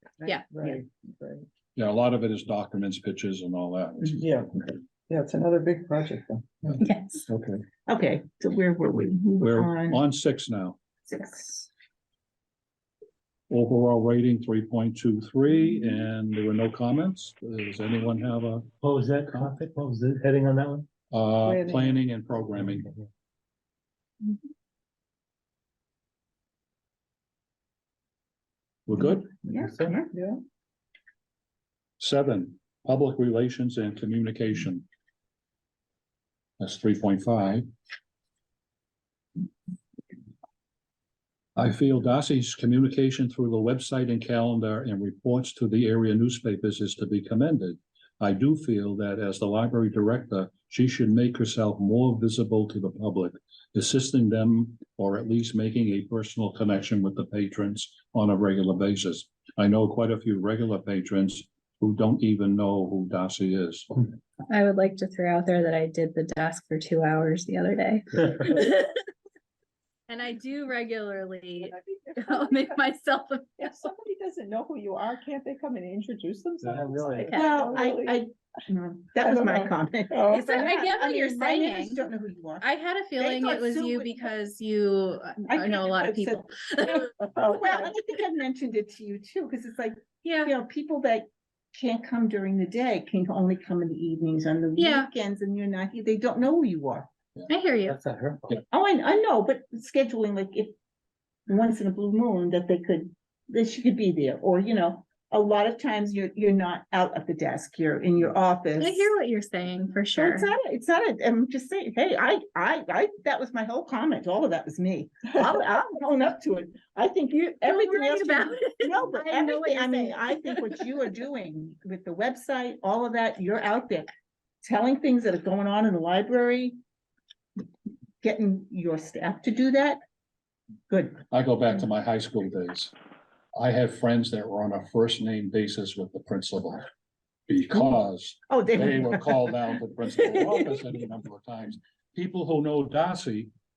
Yeah. Right, right. Yeah, a lot of it is documents, pictures and all that. which is- Yeah, yeah, it's another big project though. Yes. Okay, Okay, so where were we? We were we're on on six now. Six. Overall rating three point two three and there were no comments. Does anyone have a What was that topic? What was the heading on that one? uh Planning. planning and programming? We're good? Yeah, Seven. yeah. Yeah, Seven, public relations and communication. That's three point five. I feel Darcy's communication through the website and calendar and reports to the area newspapers is to be commended. I do feel that as the library director, she should make herself more visible to the public, assisting them or at least making a personal connection with the patrons on a regular basis. I know quite a few regular patrons who don't even know who Darcy is. I would like to throw out there that I did the desk for two hours the other day. And I do regularly I think if I'll somebody make co- myself a If somebody doesn't know who you are, can't they come and introduce themselves? really. Like, Well, I, really? I, no, that I was don't my know. comment. Oh, It's like, I get what you're my neighbors saying. Don't know who you are. I had a feeling thought it was Sue you would- because you, uh, I I know a lot of could've people. Oh, Well, Oh, okay. I think I mentioned it to you too, because it's like, you Yeah, know, people that can't come during the day can only come in the evenings on the Yeah. weekends and you're not, here. they don't know who you are. I hear you. That's not her. fault. Oh, I, I know, but scheduling like if once in a blue moon that they could, that she could be there, or you know, a lot of times you're, you're not out at the desk, you're in your office. I hear what you're saying for So sure. It's not, a- it's not, a- I'm just saying, hey, I, I, I, that was my whole comment, all of that was me. I'm, I'm going up to it. I think you, Don't everything worry else. you about do- it. No, but I know what everything, I you're mean, saying. I think what you are doing with the website, all of that, you're out there telling things that are going on in the library. Getting your staff to do that. Good. I go back to my high school days. I have friends that were on a first name basis with the principal. Because Oh, they. they were called down to the principal's office any number of times. People who know Darcy.